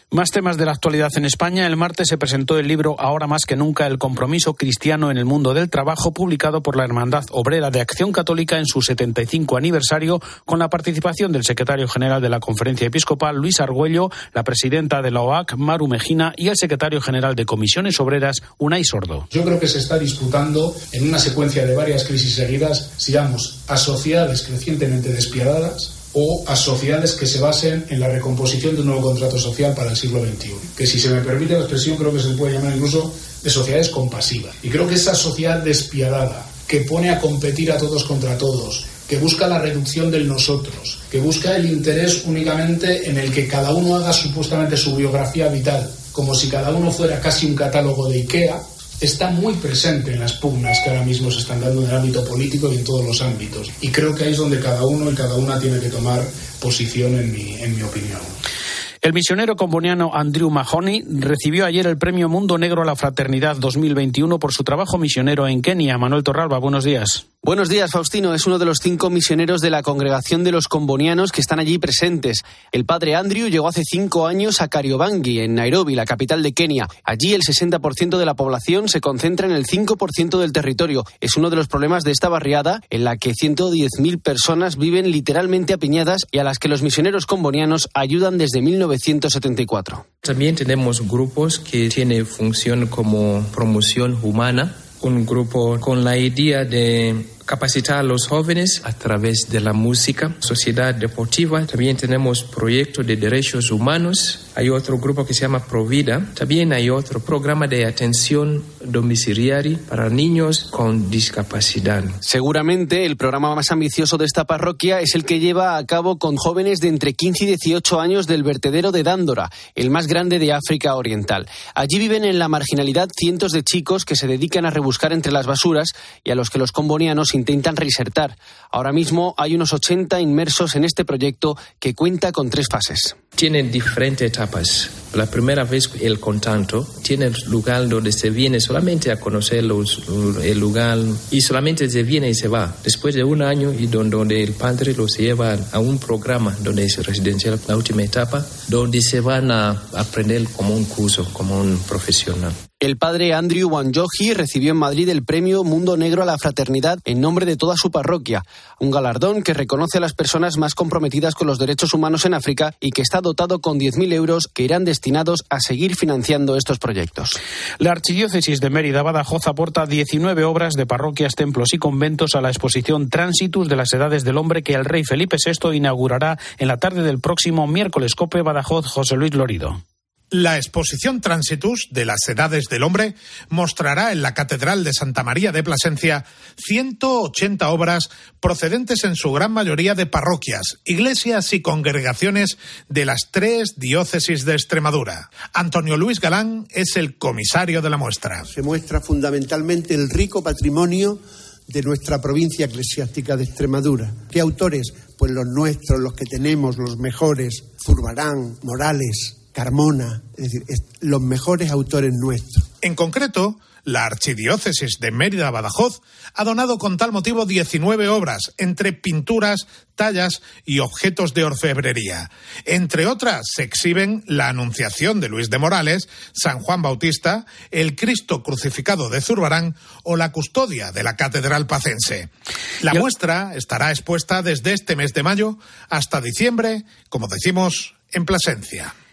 Más temas de la actualidad en España. El martes se presentó el libro Ahora más que nunca, el compromiso cristiano en el mundo del trabajo, publicado por la Hermandad Obrera de Acción Católica en su 75 aniversario, con la participación del secretario general de la Conferencia Episcopal, Luis Argüello, la presidenta de la OAC, Maru Mejina, y el secretario general de Comisiones Obreras, Unai Sordo. Yo creo que se está disputando en una secuencia de varias crisis seguidas, sigamos a sociedades crecientemente despiadadas o a sociedades que se basen en la recomposición de un nuevo contrato social para el siglo XXI. Que si se me permite la expresión, creo que se puede llamar incluso de sociedades compasivas. Y creo que esa sociedad despiadada, que pone a competir a todos contra todos, que busca la reducción del nosotros, que busca el interés únicamente en el que cada uno haga supuestamente su biografía vital, como si cada uno fuera casi un catálogo de IKEA, está muy presente en las pugnas que ahora mismo se están dando en el ámbito político y en todos los ámbitos. Y creo que ahí es donde cada uno y cada una tiene que tomar posición, en mi, en mi opinión. El misionero comboniano Andrew Mahoney recibió ayer el Premio Mundo Negro a la Fraternidad 2021 por su trabajo misionero en Kenia. Manuel Torralba, buenos días. Buenos días, Faustino. Es uno de los cinco misioneros de la congregación de los combonianos que están allí presentes. El padre Andrew llegó hace cinco años a Kariobangi, en Nairobi, la capital de Kenia. Allí el 60% de la población se concentra en el 5% del territorio. Es uno de los problemas de esta barriada en la que 110.000 personas viven literalmente apiñadas y a las que los misioneros combonianos ayudan desde 1974. También tenemos grupos que tienen función como promoción humana un grupo con la idea de capacitar a los jóvenes a través de la música, sociedad deportiva. También tenemos proyectos de derechos humanos. Hay otro grupo que se llama Provida. También hay otro programa de atención domiciliaria para niños con discapacidad. Seguramente el programa más ambicioso de esta parroquia es el que lleva a cabo con jóvenes de entre 15 y 18 años del vertedero de Dándora, el más grande de África Oriental. Allí viven en la marginalidad cientos de chicos que se dedican a rebuscar entre las basuras y a los que los combonianos intentan reinsertar. Ahora mismo hay unos 80 inmersos en este proyecto que cuenta con tres fases. Tiene diferentes etapas. La primera vez el contacto tiene lugar donde se viene solamente a conocer el lugar y solamente se viene y se va. Después de un año y donde, el padre los lleva a un programa donde es residencial, la última etapa, donde se van a aprender como un curso, como un profesional. El padre Andrew Wanjohi recibió en Madrid el premio Mundo Negro a la Fraternidad en nombre de toda su parroquia, un galardón que reconoce a las personas más comprometidas con los derechos humanos en África y que está dotado con 10.000 euros que irán destinados a seguir financiando estos proyectos. La Archidiócesis de Mérida Badajoz aporta 19 obras de parroquias, templos y conventos a la exposición Tránsitus de las Edades del Hombre que el rey Felipe VI inaugurará en la tarde del próximo miércoles Cope Badajoz José Luis Lorido. La exposición Transitus de las Edades del Hombre mostrará en la Catedral de Santa María de Plasencia 180 obras procedentes en su gran mayoría de parroquias, iglesias y congregaciones de las tres diócesis de Extremadura. Antonio Luis Galán es el comisario de la muestra. Se muestra fundamentalmente el rico patrimonio de nuestra provincia eclesiástica de Extremadura. ¿Qué autores? Pues los nuestros, los que tenemos, los mejores, Zurbarán, Morales, Carmona, es decir, los mejores autores nuestros. En concreto, la Archidiócesis de Mérida Badajoz ha donado con tal motivo 19 obras, entre pinturas, tallas y objetos de orfebrería. Entre otras, se exhiben la Anunciación de Luis de Morales, San Juan Bautista, el Cristo crucificado de Zurbarán o la custodia de la Catedral Pacense. La muestra estará expuesta desde este mes de mayo hasta diciembre, como decimos, en Plasencia.